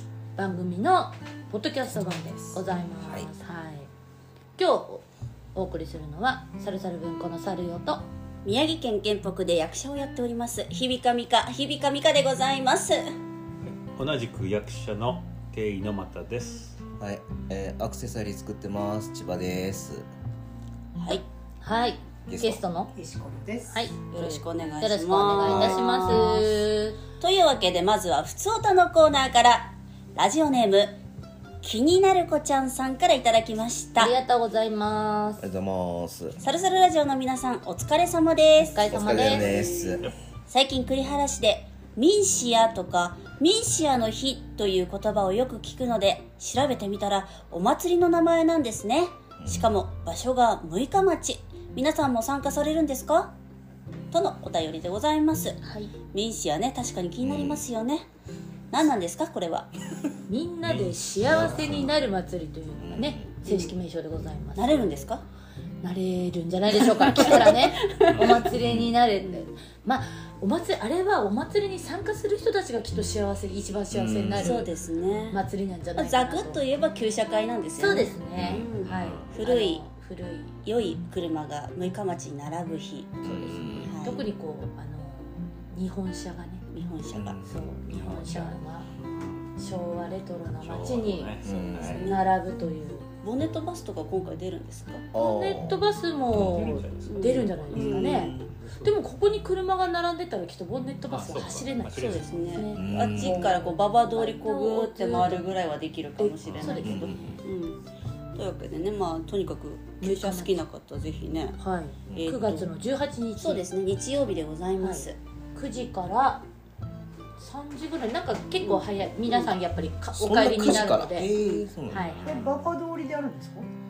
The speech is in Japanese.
番組のポッドキャスト版でございます、ははいい今日おお送りするのはサルサル文庫のサルヨと宮城県県北で役者をやっております響かみか響かみかでございます同じく役者の定井の又ですはい、えー、アクセサリー作ってます千葉ですはいはいゲゲスストトの石子です。はいよよろしくお願いしますよろしくお願いいたしますというわけでまずは「ふつおた」のコーナーからラジオネーム気になる子ちゃんさんからいただきましあたりがとうございまあすりがとうございますサルサルラジオの皆さんお疲れ様ですお疲れお様疲れ様でですす最近栗原市で「ミンシア」とか「ミンシアの日」という言葉をよく聞くので調べてみたらお祭りの名前なんですねしかも場所が六日町皆さんも参加されるんですかとのお便りでございますはい、ミンシアね確かに気になりますよね、何なんですかこれはみんなで幸せになる祭りというのがね正式名称でございますなれるんですかなれるんじゃないでしょう か来たらねお祭りになれってまあお祭りあれはお祭りに参加する人たちがきっと幸せ一番幸せになるそうですね、ま祭りなんじゃなあ、いかざなくっとう言えば旧社会なんですよそうねですね、うんはい古いあの古い良い車が六日町に並ぶ日、そうですね、はい特にこうあの日本車がね日本車が、そう日本車が昭和レトロな街ちょうどにねうんはい並ぶというボンネットバスとか今回出るんですかボンネットバスも出るんじゃないですかね、でもここに車が並んでたらきっとボンネットバスは走れないあそそううそうですねうんあっちからこう馬場通りこうぐーって回るぐらいはできるかもしれないけうど、うん、というわけでねまあとにかく旧車好きな方ぜひね、はい、えーと9月の18日そうですね日曜日でございます、 9時から3時ぐらいなんか結構早い皆さんやっぱりかおそんな帰りになるので、 9時からえーそうなんだはいえ、馬場通りであるんですか。